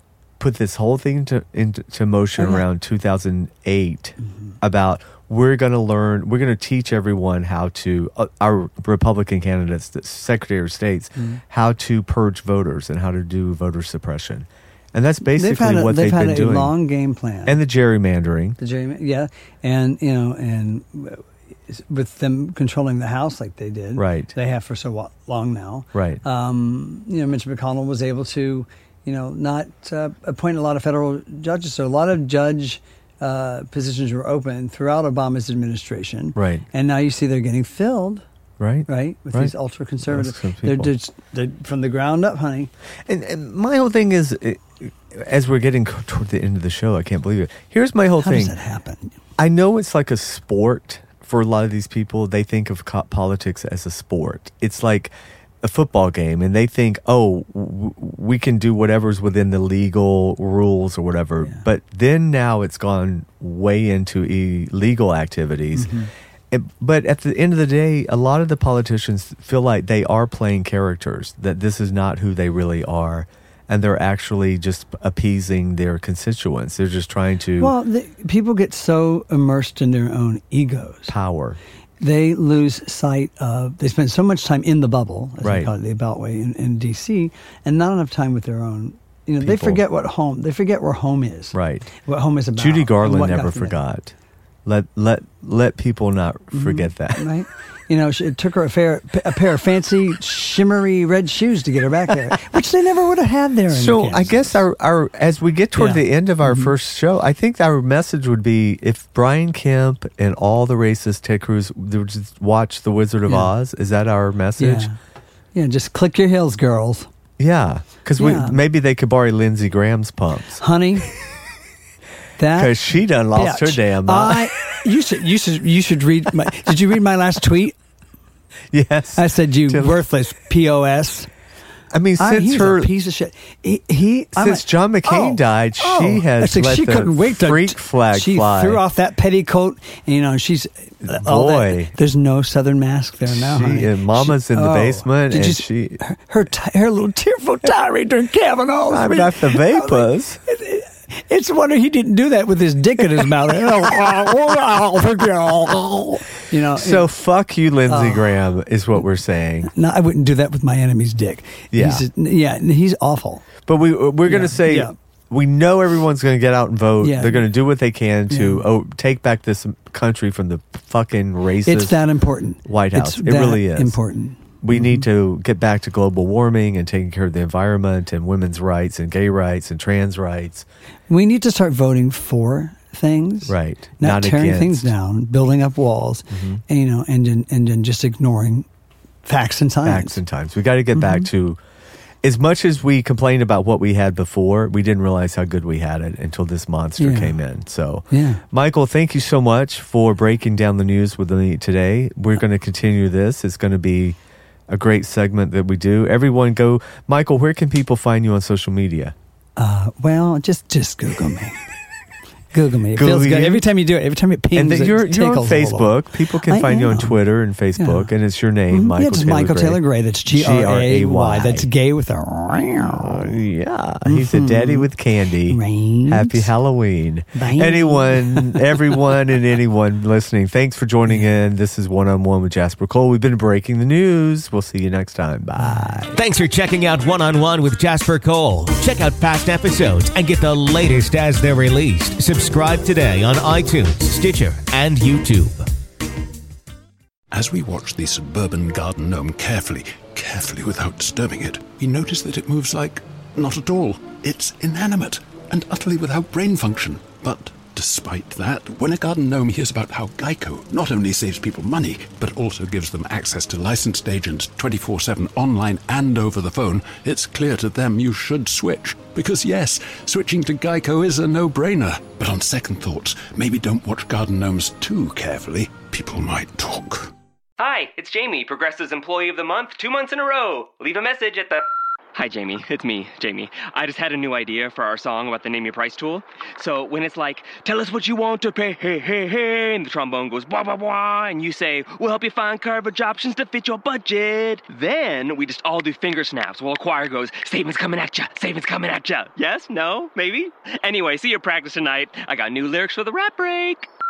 put this whole thing to, into to motion Oh, yeah. around 2008 Mm-hmm. about we're going to learn, we're going to teach everyone how to, uh, our Republican candidates, the Secretary of States, Mm-hmm. how to purge voters and how to do voter suppression. And that's basically they've had a, what they've they've, had been a doing. long game plan. and the gerrymandering. the Jerry, yeah, and you know, and w- with them controlling the house like they did, Right. They have for so wa- long now, Right. Um, you know, Mitch McConnell was able to, you know, not uh, appoint a lot of federal judges, so a lot of judge. Uh, positions were open throughout Obama's administration, Right. And now you see they're getting filled, right? right? With Right. these ultra conservative, Those kind of they're people. just they're from the ground up, honey. And, and my whole thing is, uh, as we're getting toward the end of the show, I can't believe it. Here's my whole How thing. does that happen? I know it's like a sport for a lot of these people. They think of co- politics as a sport. It's like a football game, and they think, oh, w- w- we can do whatever's within the legal rules or whatever. But then now it's gone way into illegal activities. It- but at the end of the day, a lot of the politicians feel like they are playing characters, that this is not who they really are. And they're actually just appeasing their constituents. They're just trying to Well, the, people get so immersed in their own egos. power. they lose sight of they spend so much time in the bubble as Right. they call it the beltway in, in dc and not enough time with their own you know they People. forget what home they forget where home is Right. what home is about Judy and Garland what never got them there, Mm-hmm. forgot. Let let let people not forget that. right you know she- it took her a, fair, a pair of fancy shimmery red shoes to get her back there which they never would have had there in So I Kansas. guess our, our as we get toward Yeah. Mm-hmm. the end of our first show, I think our message would be if Brian Kemp and all the racist Ted Cruz they would just watch The Wizard of Yeah. Oz, is that our message? yeah. yeah just click your heels girls Yeah, because Yeah. we maybe they could borrow Lindsey Graham's pumps honey that because she done lost her bitch. damn mind. I, you should you should you should read my did you read my last tweet yes, I said you Till- worthless pos. I mean I, since he's her a piece of shit. He, he- I'm Since like, John McCain oh, died, she oh. has It's like let she the couldn't wait to freak flag She fly. threw off that petticoat, and you know she's uh, all that- Boy. There's no Southern mask there now. She- honey. oh. and Mama's in the basement, did you and see she- her her, ti- her little tearful diary during Kavanaugh's. I've meeting? got the I was like, vapors. It's a wonder he didn't do that with his dick in his mouth. you know, So fuck you, Oh. Lindsey Graham, is what we're saying. No, I wouldn't do that with my enemy's dick. Yeah. he's, yeah, he's awful. But we we're gonna Yeah, say yeah. we know everyone's gonna get out and vote. Yeah. They're gonna do what they can to oh, take back this country from the fucking racist. It's that important. White House. It's It really that is. important. we need Mm-hmm. to get back to global warming and taking care of the environment and women's rights and gay rights and trans rights. We need to start voting for things, Right. Not Not, tearing against. Mm-hmm. things down, building up walls, and, you know, and then and then just ignoring facts and science. Facts and times. We got to get back Mm-hmm. to. As much as we complained about what we had before, we didn't realize how good we had it until this monster Yeah. came in. So, Yeah. Michael, thank you so much for breaking down the news with me today. We're going to continue this. It's going to be a great segment that we do. Everyone, go. Michael, where can people find you on social media? Uh, well, just just Google me. Google me. It Google feels good you? every time you do it. Every time it pings, and that it you're, you're on tickles a little. Facebook. People can I find you on am. Twitter and Facebook, Yeah. and it's your name, Mhm. Michael yeah, just Taylor Michael Gray. Taylor Gray. That's G R A Y. That's gay with a. Yeah, he's a daddy Mm-hmm. with candy. Right. Happy Halloween. Bye. Anyone, everyone, and anyone listening, thanks for joining in. This is One on One with Jasper Cole. We've been breaking the news. We'll see you next time. Bye. Thanks for checking out One on One with Jasper Cole. Check out past episodes and get the latest as they're released. Subscribe today on iTunes, Stitcher, and YouTube. As we watched the suburban garden gnome carefully, carefully without disturbing it, we noticed that it moves like not at all. It's inanimate and utterly without brain function. But Despite that, when a garden gnome hears about how Geico not only saves people money, but also gives them access to licensed agents 24 7 online and over the phone, it's clear to them you should switch. Because, yes, switching to Geico is a no brainer. But on second thoughts, maybe don't watch garden gnomes too carefully. People might talk. Hi, it's Jamie, Progressive's Employee of the Month, two months in a row. Leave a message at the. Hi, Jamie. It's me, Jamie. I just had a new idea for our song about the Name Your Price tool. So when it's like, tell us what you want to pay, hey, hey, hey, and the trombone goes, blah, blah, blah, and you say, we'll help you find coverage options to fit your budget. Then we just all do finger snaps while a choir goes, savings coming at ya, savings coming at ya. Yes? No? Maybe? Anyway, see you at practice tonight. I got new lyrics for the rap break.